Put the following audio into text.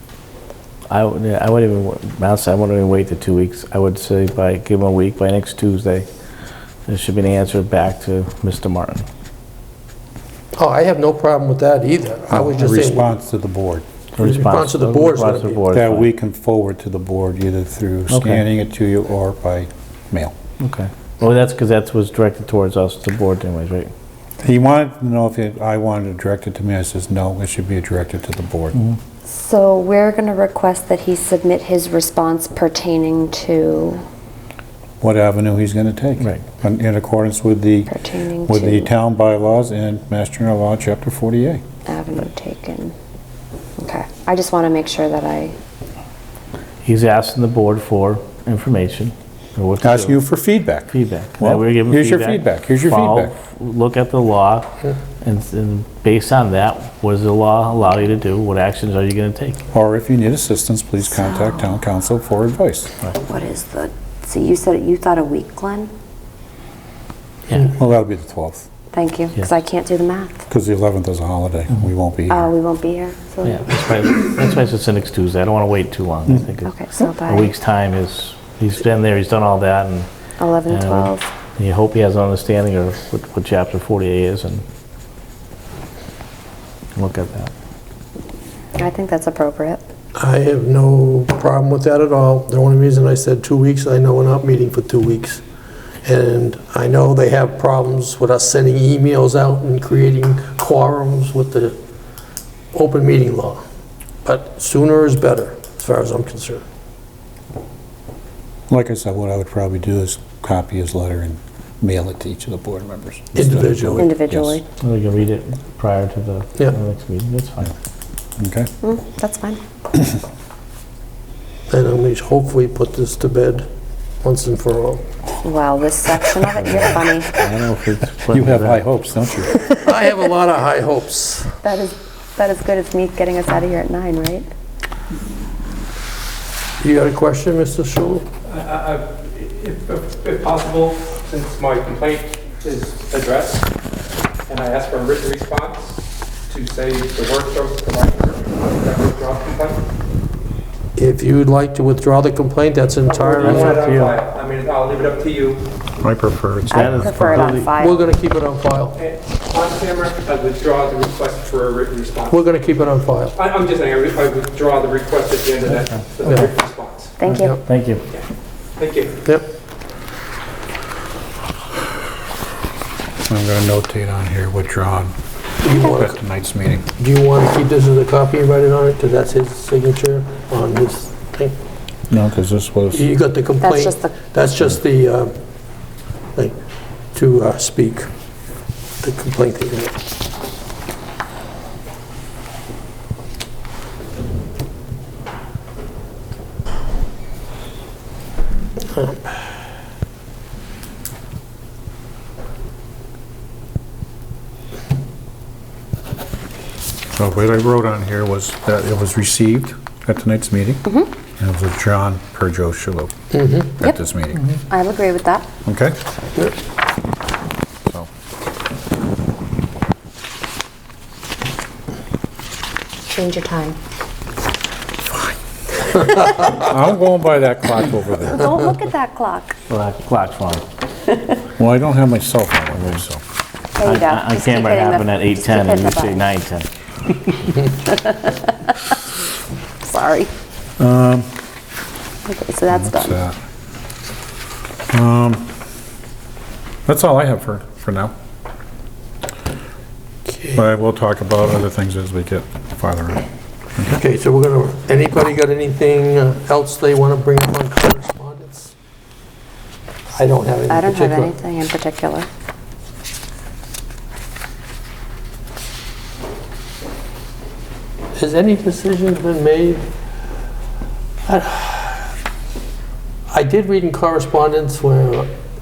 I would, yeah, I wouldn't even, wa- honestly, I wouldn't even wait the two weeks. I would say by, give them a week, by next Tuesday, there should be an answer back to Mr. Martin. Oh, I have no problem with that either. I was just A saying, response to the board, A Response to the a board is response gonna to the be- board is that fine. we can forward to the board either through Okay. scanning it to you or by mail. Okay. Well, that's because that was directed towards us, the board anyways, right? He wanted to know if it- I wanted to direct it to me, I says, no, it should be directed to the board. So we're going to request that he submit his response pertaining to, What avenue he's gonna take. Right. In in accordance with the, pertaining with the to town bylaws and Master General Law, Chapter 48. avenue taken. Okay, I just want to make sure that I, He's asking the board for information. or what to Ask do. you for feedback. Feedback. Well, Now, we're giving here's your feedback. Here's your Follow- feedback. Look at the law, and, and based on that, what does the law allow you to do? What actions are you going to take? Or if you need assistance, please Oh. contact town council for advice. what is the, so you said, you thought a week, Glenn? Yeah, Well, that'll be the 12th, Thank you, because Yeah. I can't do the math. because the 11th is a holiday. We won't be Oh, here. we won't be here, yeah, so, that's why, that's why it's just next Tuesday. I don't want to wait too long. I Mm. think it- okay, so a by week's time is, he's been there, he's done all that, and 11, and 12. you hope he has an understanding of what, what chapter 48 is, and look at that. I think that's appropriate. I have no problem with that at all. The only reason I said two weeks, I know we're not meeting for two weeks. And I know they have problems with us sending emails out and creating quorums with the open meeting law. But sooner is better, as far as I'm concerned. Like I said, what I would probably do is copy his letter and mail it to each of the board members. Individually. Individually. Well, you can read it prior to the Yeah. the next meeting, that's fine. Yes, Okay. Mm, That's fine. And at least hopefully put this to bed once and for all. Wow, this section of it, you're funny. I don't know if it's. You have high hopes, don't you? I have a lot of high hopes. That is, that is good as me getting us out of here at 9, right? You got a question, Mr. Schul? I- I- I- Uh, If if- if possible, since my complaint is addressed, and I asked for a written response to say the work of the library, that withdrawal complaint. If you'd like to withdraw the complaint, that's Or do you entirely, want it up to you. on file? I mean, I'll leave it up to you. I prefer it's I prefer it on we're file. going to keep it on file. And Eh, On camera, I withdraw the request for a written response. We're going to keep it on file. I- I'm just saying, I re- I withdraw the request at the end of that, for the Yeah. written response. Thank you. Yep, Thank you. Thank you. Yep. I'm going to notate on here withdrawn Do you at want to, tonight's meeting. do you want to keep this as a copy and write it on it? Because that's his signature on his thing. No, because this was, You got the That's complaint. just the, That's just the, um, thing, to uh, speak, the complaint that you have. so what I wrote on here was that it was received at tonight's meeting. And it was withdrawn per Joe Shulo at Mm-hmm. Yep. this meeting. I'll agree with that. Okay? Yep. So, Change your time. I'm going by that clock over there. Don't look at that clock. Well, that Clock's fine. Well, I don't have my cell phone with me, so. There you go. On Just keep camera, it hitting the- happened at just keep 8:10, and you hitting the say button. 9:10. Sorry. Um, Okay, so that's That's done. that. Um, That's all I have for, for now. But we'll talk about other things as we get farther in. Okay, so we're going to, anybody got anything uh, else they want to bring up on correspondence? I don't have any I don't have particular. anything in particular. Has any decision been made? I I did read in correspondence where